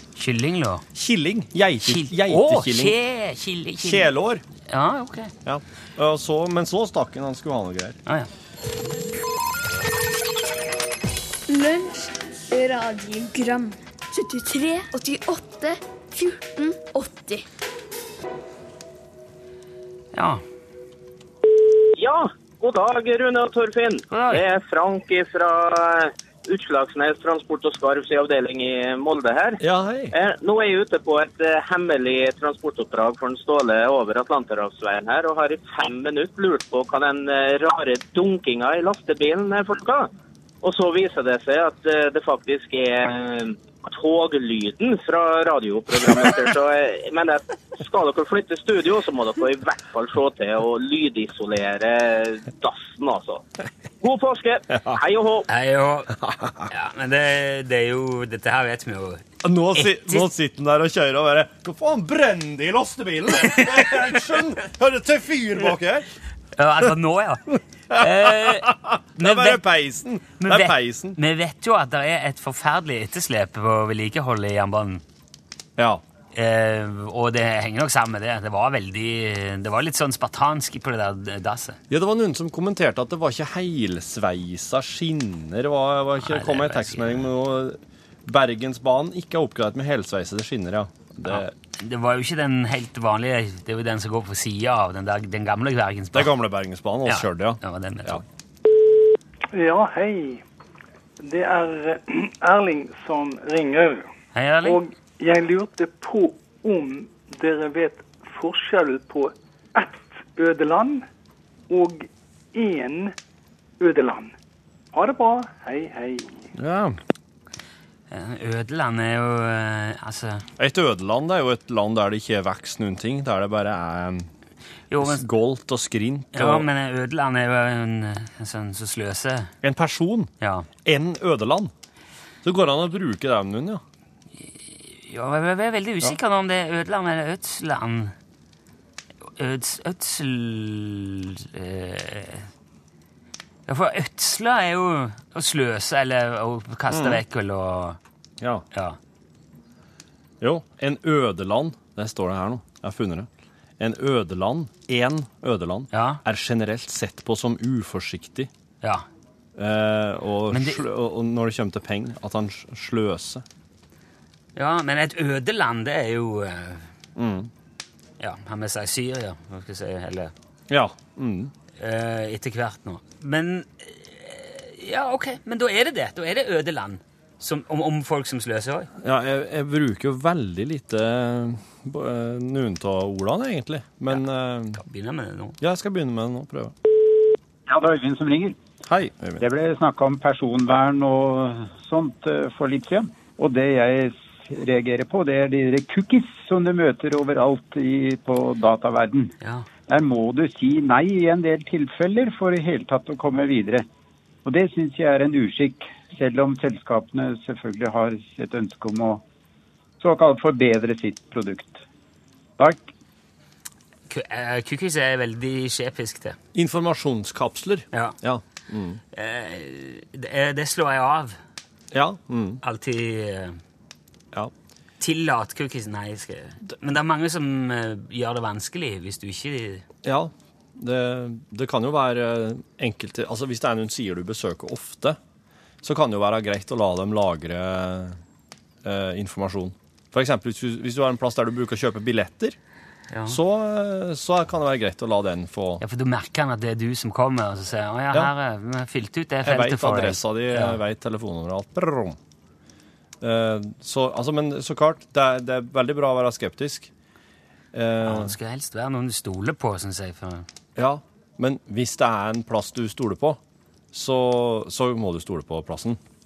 Kyllinglår? Killing. Geite, Kil- Å, geitekilling. kje, kille, kille. Kjælår. Ja, ok. Ja. Og Så, men så stakk han, han skulle ha noe greier. Ah, ja. Lunsj, radiogram 73, 88, 14, 80 ja. Ja, god dag, Rune og Torfinn. God dag. Det er Frank fra Utslagsnes Transport og Skarvs i avdeling i Molde her. Ja, hei. Eh, Nå er jeg ute på et eh, hemmelig transportoppdrag for en Ståle over Atlanterhavsveien her, og har i fem minutter lurt på hva den eh, rare dunkinga i lastebilen er for noe. Og så viser det seg at eh, det faktisk er eh, toglyden fra radioprogrammet. deres, Så eh, jeg mener at skal dere flytte studio, så må dere i hvert fall se til å lydisolere dassen, altså. God påske! Hei og hå! Nei, jo. ja men det, det er jo Dette her vet vi jo. Nå, si, Etter- nå sitter han der og kjører og bare Hva faen brenner det i lastebilen? Jeg skjønner! Hører til fyr bak her. Ja, altså nå, ja. Eh, Det vi er bare vet- peisen. vi Det er vet- peisen. Vi vet jo at det er et forferdelig etterslep på vedlikeholdet i jernbanen. Ja. Eh, og det henger nok sammen med det. Det var veldig Det var litt sånn spartansk på det der dasset. Ja, det var noen som kommenterte at det var ikke heilsveisa skinner. Var, var ikke, Nei, det det kom er en bare tekstmelding med noe Bergensbanen ikke er oppgradert med helsveisede skinner, ja. Det, Det var jo ikke den helt vanlige Det er jo den som går på sida av den, der, den gamle det Bergensbanen. er gamle Bergensbanen, og så kjører det, ja. Det var den jeg Ja. tok. Ja, hei. Det er eh, Erling som ringer. Hei, Erling. Og jeg lurte på om dere vet forskjellen på ett ødeland og én ødeland. Ha det bra. Hei, hei. ja. Eh, Ødeland er jo eh, Altså Et ødeland det er jo et land der det ikke er vokst noen ting. Der det bare er um, Jo, men, goldt og skrint. ja, Og men eh, Ødeland er jo en, en sånn som sløser. en person. Ja. En ødeland. Så går det an å bruke det om noen, ja. ja jeg, jeg er veldig usikker nå om det er Ødeland eller Ødsland. Øds... Ødsl... Eh, ja, for ødsle er jo å sløse eller å kaste vekk eller å ja. Ja. Jo, en ødeland, der står det her nå, jeg har funnet det. En ødeland, en ødeland, Ja. er generelt sett på som uforsiktig, ja. eh, og, Men det- slø, og og når det kommer til penger, at han sl- sløser. Ja, men et ødeland, det er jo eh, Ja, har vi sagt Syria, hva skal jeg si, eller Ja, mm. eh, etter hvert nå. Men eh, Ja, OK, men da er det det. Da er det ødeland. Som, om, om folk som sløser òg. ja jeg, jeg bruker jo veldig lite eh, bo- eh, noen av ordene, egentlig. Men eh, Begynner med det nå. ja, jeg skal begynne med det nå, prøve. Ja, det er Øyvind som ringer. Hei, Øyvind. Det ble snakka om personvern og sånt eh, for litt siden. Og det jeg reagerer på, det er de der cookies som du møter overalt i, på dataverden. Ja. Der må du si nei i en del tilfeller for i hele tatt å komme videre. Og det syns jeg er en uskikk, selv om selskapene selvfølgelig har et ønske om å såkalt forbedre sitt produkt. Takk. Ku- eh, Cookies er veldig skjepisk, det. Informasjonskapsler. Ja. Ja. Eh, det. Det slår jeg av. Ja. Mm. Alltid eh, ja. tillat cookies. Nei, jeg skal Men det er mange som eh, gjør det vanskelig hvis du ikke Ja, det, det kan jo være enkelte Altså hvis det er noen sider du besøker ofte, så kan det jo være greit å la dem lagre eh, informasjon. For eksempel hvis du, hvis du har en plass der du bruker å kjøpe billetter, Ja. så, så kan det være greit å la den få Ja, for da merker han at det er du som kommer, og så sier han «Å ja, Ja. her er vi har fylt ut det Jeg feltet veit for deg. adressa di, Ja. jeg veit telefonnummeret, alt. Brrrrum. Eh, så, altså, men så klart, det er, det er veldig bra å være skeptisk. Eh, Det skal helst være noen du stoler på, syns jeg. For... Ja, men hvis det er en plass du stoler på, så, så må du stole på plassen.